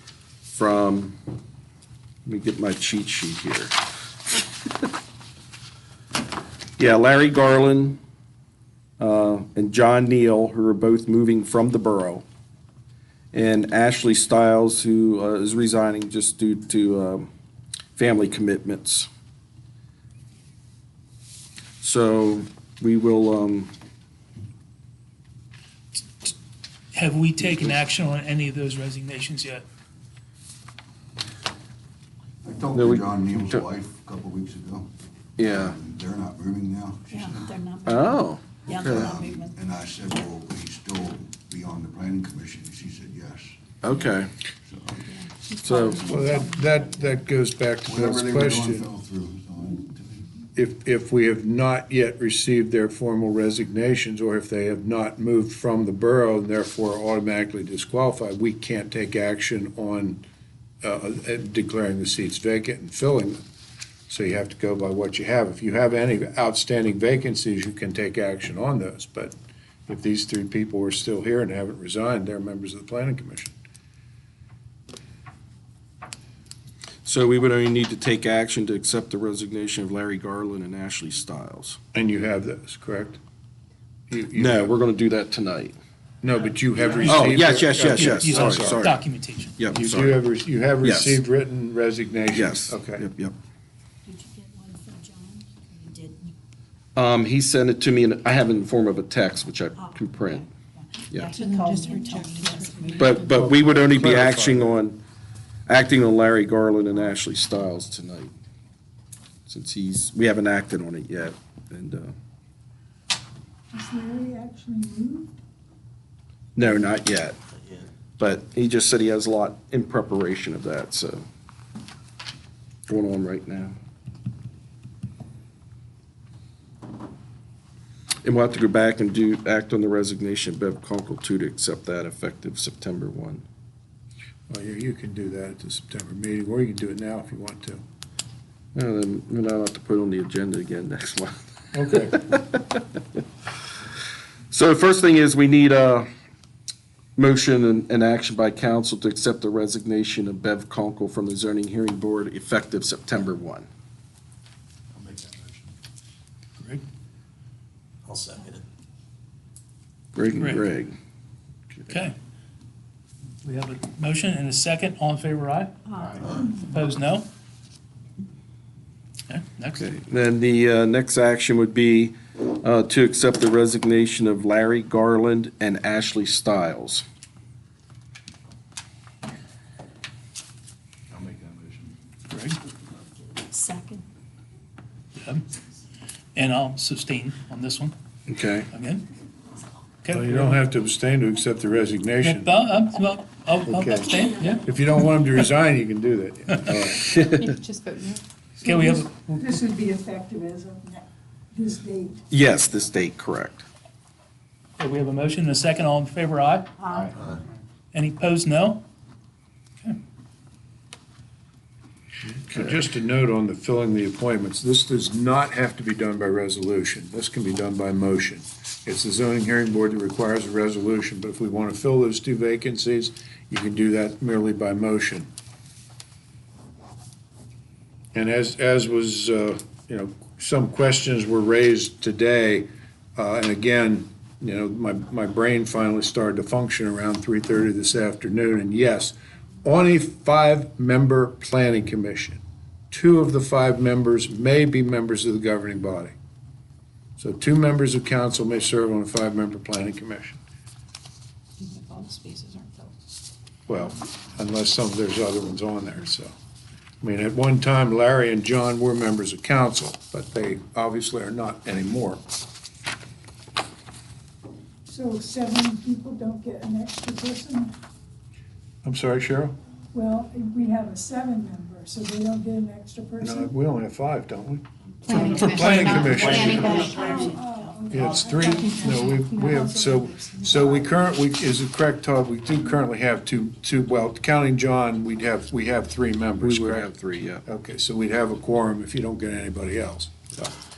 from, let me get my cheat sheet here. Yeah, Larry Garland uh, and John Neal, who are both moving from the borough. And Ashley Stiles, who uh, is resigning just due to um, family commitments. So we will, um, Have we taken action on any of those resignations yet? I talked No, we- to John Neal's John- wife a couple of weeks ago. yeah. They're not moving now. she Yeah, Uh, said. they're not. Oh, Yeah, they're not Um, moving. And I said, well, will he still be on the planning commission? She said, yes. okay. So So- Well, that, that, that goes back to whatever Bill's they were doing question. fell through. so I- If, if we have not yet received their formal resignations, or if they have not moved from the borough and therefore automatically disqualified, we can't take action on uh, declaring the seats vacant and filling them. So you have to go by what you have. If you have any outstanding vacancies, you can take action on those. But if these three people are still here and haven't resigned, they're members of the planning commission. So we would only need to take action to accept the resignation of Larry Garland and Ashley Stiles. And you have those, correct? You- you No, have- we're going to do that tonight. No, but you have Oh, received. yes, yes, yes, Okay. yes. You- you have sorry, sorry. Documentation. Yep, You do sorry. have, re- you have Yes. received written resignations? Yes. Okay. Yep, yep. Did you get one from John? You didn't. Um, he sent it to me and I have it in the form of a text, which I Oh, can print. Yeah. Yeah, he called me and told me he wasn't moving. But, but we would only be Clarify. acting on, acting on Larry Garland and Ashley Stiles tonight. Since he's, we haven't acted on it yet. And, uh, Is Larry actually moved? no, not yet. But he just said he has a lot in preparation of that, so. Going on right now. And we'll have to go back and do, act on the resignation of Bev Conkle too to accept that effective September one. Well, you, you can do that at the September meeting, or you can do it now if you want to. No, then we'll not have to put it on the agenda again next month. Okay. So the first thing is we need a motion and, and action by council to accept the resignation of Bev Conkle from the zoning hearing board effective September one. I'll make that motion. Greg? I'll second it. Greg and Greg. Greg. Okay. We have a motion and a second. All in favor, aye? Opposed, no? Okay, next. Okay, then the uh, next action would be uh, to accept the resignation of Larry Garland and Ashley Stiles. I'll make that motion. Greg? Second. Deb? And I'll sustain on this one, Okay, again. Okay. Well, you don't have to abstain to accept the resignation. Well, I'm- well, I'll I'll Okay. abstain, yeah. If you don't want him to resign, you can do that. All right. Just vote no. Okay, we have, This would be effective as of ne- this date. yes, this date, correct. a- we have a motion and a second. All in favor, aye? Aye. Any opposed, no? So Just a note on the filling the appointments, this does not have to be done by resolution. This can be done by motion. It's the zoning hearing board that requires a resolution, but if we want to fill those two vacancies, you can do that merely by motion. And as, as was, uh, you know, some questions were raised today, uh, and again, you know, my, my brain finally started to function around 3:30 this afternoon, and yes, on a five-member planning commission, two of the five members may be members of the governing body. So two members of council may serve on a five-member planning commission. Even if all the spaces aren't filled. Well, unless some, there's other ones on there, so. I mean, at one time Larry and John were members of council, but they obviously are not anymore. So seven people don't get an extra person? I'm sorry, Cheryl? Well, we have a seven member, so they don't get an extra No, person? we only have five, don't we? Planning For commission. planning Not commission. planning Oh, commission. oh, okay. Yeah, it's three, no, we, we have, so, so we current, we, is it correct, Todd, we do currently have two, two, well, counting John, we'd have, we have three members, We would have correct? three, yeah. Okay, so we'd have a quorum if you don't get anybody else. So,